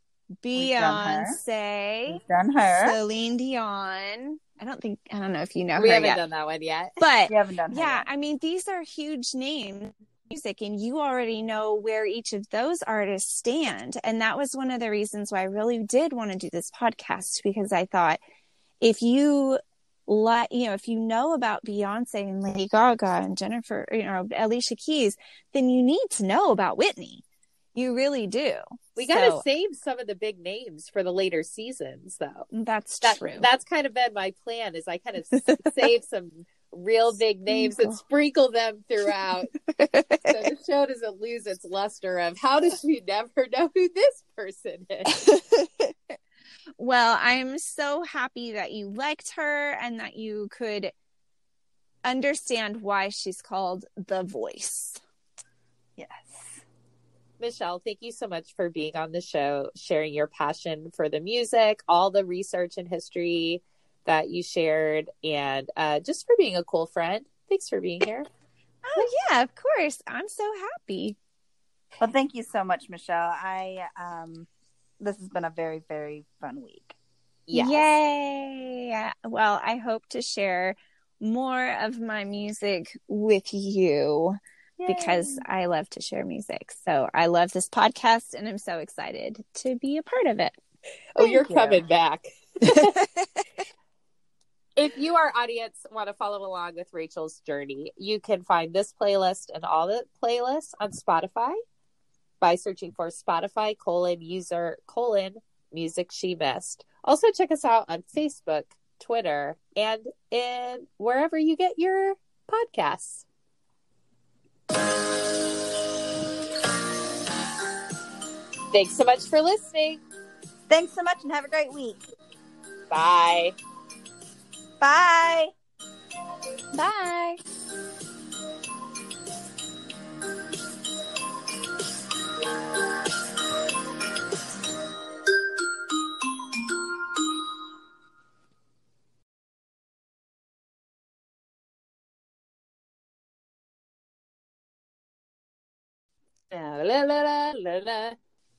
Beyonce, We've done her, Celine Dion. I don't think I don't know if you know we her haven't yet. done that one yet, but we haven't done. yeah, yet. I mean these are huge names music and you already know where each of those artists stand and that was one of the reasons why I really did want to do this podcast because I thought if you let you know if you know about Beyonce and Lady Gaga and Jennifer you know Alicia Keys then you need to know about Whitney you really do. We got to save some of the big names for the later seasons, though. That's that, true. That's kind of been my plan. Is I kind of save some real big names and sprinkle them throughout, so the show doesn't lose its luster of how does she never know who this person is. well, I'm so happy that you liked her and that you could understand why she's called the voice. Yes. Michelle, thank you so much for being on the show, sharing your passion for the music, all the research and history that you shared, and uh, just for being a cool friend. Thanks for being here. oh, yeah, of course. I'm so happy. Well, thank you so much, Michelle. I, um, this has been a very, very fun week. Yes. Yay. Well, I hope to share more of my music with you because I love to share music. So I love this podcast and I'm so excited to be a part of it. Oh, you're you. coming back. if you, our audience, want to follow along with Rachel's journey, you can find this playlist and all the playlists on Spotify by searching for Spotify colon user colon music she missed. Also, check us out on Facebook, Twitter, and in wherever you get your podcasts. Thanks so much for listening. Thanks so much and have a great week. Bye. Bye. Bye. La, la, la,